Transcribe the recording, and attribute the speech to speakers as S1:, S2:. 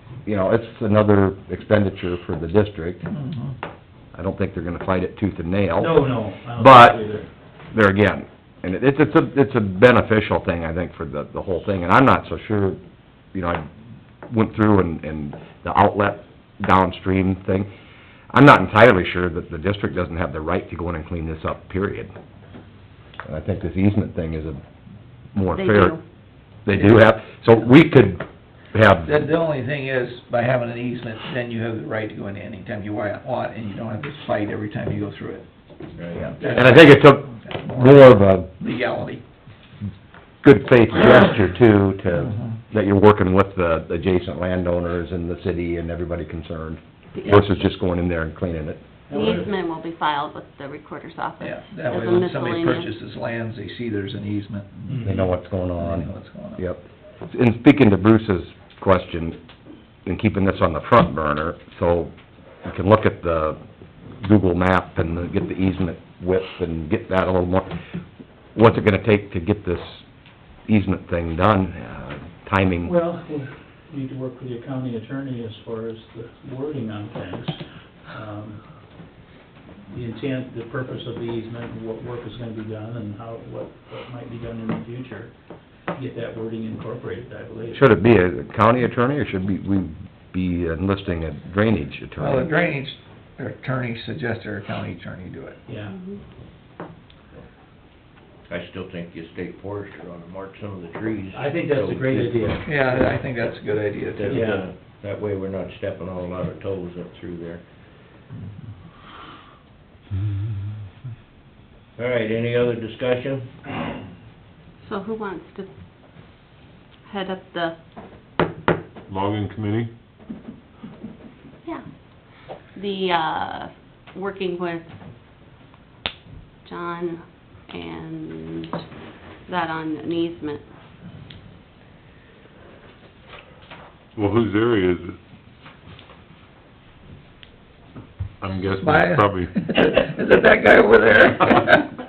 S1: you know, it's another expenditure for the district. Mm-hmm. I don't think they're gonna fight it tooth and nail.
S2: No, no. I don't
S1: But-
S2: think either.
S1: There again, and it, it's a, it's a beneficial thing, I think, for the, the whole thing, and I'm not so sure, you know, I went through and, and the outlet downstream thing. I'm not entirely sure that the district doesn't have the right to go in and clean this up, period. And I think this easement thing is a more
S3: They
S1: fair.
S3: do.
S1: They do have, so we could have
S4: The, the only thing is, by having an easement, then you have the right to go in anytime you wa- want, and you don't have to fight every time you go through it.
S1: And I think it took more of a
S4: Legality.
S1: good faith gesture too, to,
S4: Mm-hmm.
S1: that you're working with the adjacent landowners and the city and everybody concerned, versus just going in there and cleaning it.
S2: That
S5: The
S2: would've-
S5: easement will be filed with the recorder's office.
S4: Yeah, that
S5: as
S4: way
S5: a
S4: when somebody
S5: miscellaneous.
S4: purchases lands, they see there's an easement.
S1: They know what's going
S4: They know
S1: on.
S4: what's going on.
S1: Yep. And speaking to Bruce's question, and keeping this on the front burner, so you can look at the Google map and get the easement width and get that a little more. What's it gonna take to get this easement thing done, uh, timing?
S2: Well, we need to work with your county attorney as far as the wording on things. Um, The intent, the purpose of the easement, what work is gonna be done, and how, what, what might be done in the future. Get that wording incorporated, I believe.
S1: Should it be a county attorney, or should be, we be enlisting a drainage
S4: Well, the
S1: attorney?
S4: drainage attorney suggested our county attorney do it.
S2: Yeah.
S6: I still think the state forester ought to mark some of the trees.
S2: I think that's a great idea.
S4: Yeah, I think that's a good idea
S6: That, uh,
S4: too.
S2: Yeah.
S6: That way we're not stepping on a lot of toes up through there. All right, any other discussion?
S5: So who wants to head up the,
S7: logging committee?
S5: yeah, the, uh, working with John and that on an easement?
S7: Well, whose area is it? I'm guessing
S4: My-
S7: it's probably,
S4: Is it that guy over there?